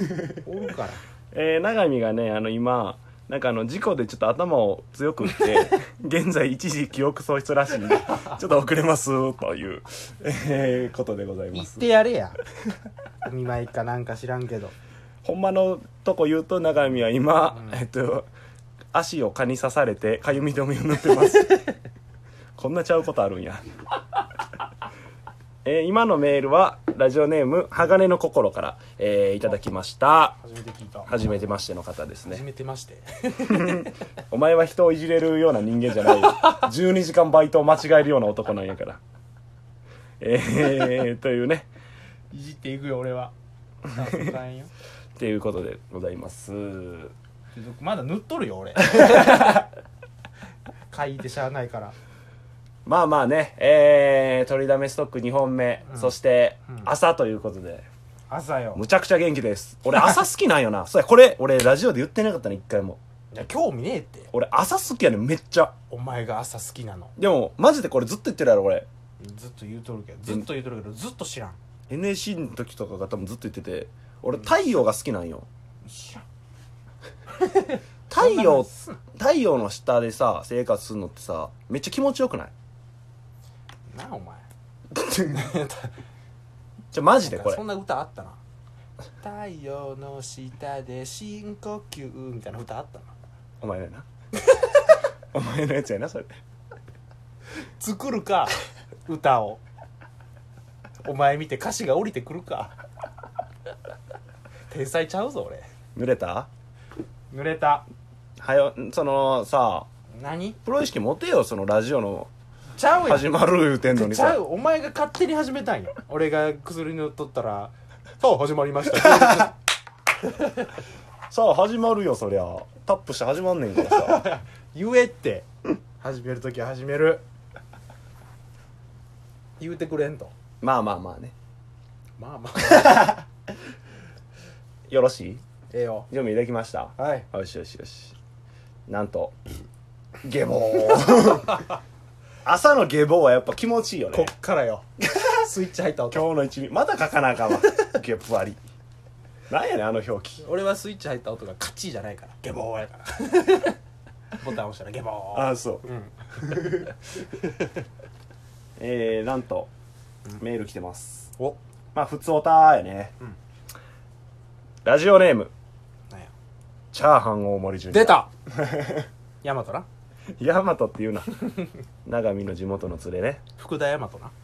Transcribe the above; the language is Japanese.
おる からえー、永見がねあの今なんかあの事故でちょっと頭を強く打って 現在一時記憶喪失らしいんでちょっと遅れますという、えーことでござい言まっすてやれやお見舞いかなんか知らんけどほんまのとこ言うと永見は今、えっと足を蚊に刺されてかゆみ止めを塗ってます こんなちゃうことあるんや えー今のメールはラジオネーム鋼の心から、えーいただきました初めて聞いた初めてましての方ですね初めてましてお前は人をいじれるような人間じゃないよ 12時間バイトを間違えるような男なんやからえー、というねいじっていくよ俺は大変よ っていうことでございますまだ塗っとるよ 俺書いてしゃあないからまあまあねえー、取りだめストック2本目、うんそしてうん朝ということで朝よむちゃくちゃ元気です俺朝好きなん よなそうやこれ俺ラジオで言ってなかったね一回もいや興味ねえって俺朝好きやねんめっちゃお前が朝好きなのでもマジでこれずっと言ってるやろ俺ずっと言うとるけどずっと言うとるけどずっと知らん NSC の時とかが多分ずっと言ってて俺太陽が好きなんよ知らん太陽ってそんな話太陽の下でさ生活するのってさめっちゃ気持ちよ くないすんななあお前じゃマジでこれそんな歌あったな太陽の下で深呼吸みたいな歌あったなお前のやな お前のやつやなそれ作るか歌をお前見て歌詞が降りてくるか天才ちゃうぞ俺濡れた濡れたはよそのさ何プロ意識持てよそのラジオのちゃうやん始まる言うてんのにちゃさうお前が勝手に始めたんよ俺が薬塗っとったら「そう始まりましたさあ始まるよそりゃタップして始まんねんから さ」言えって始める時は始める言うてくれんとまあまあまあねまあまあよろしいええよ準備できましたはいよしよしよしなんと下坊 朝の下坊はやっぱ気持ちいいよねこっからよスイッチ入った音今日の一味まだ書かなあかんわ ゲップ割りなんやねんあの表記俺はスイッチ入った音がカチーじゃないからゲボーやから ボタン押したらゲボーああそううん えー、なんと、メール来てますおまあ普通おたーやね、うんラジオネームなんやチャーハン大森純出た ヤマトなヤマトっていうな 長見の地元の連れね福田ヤマトな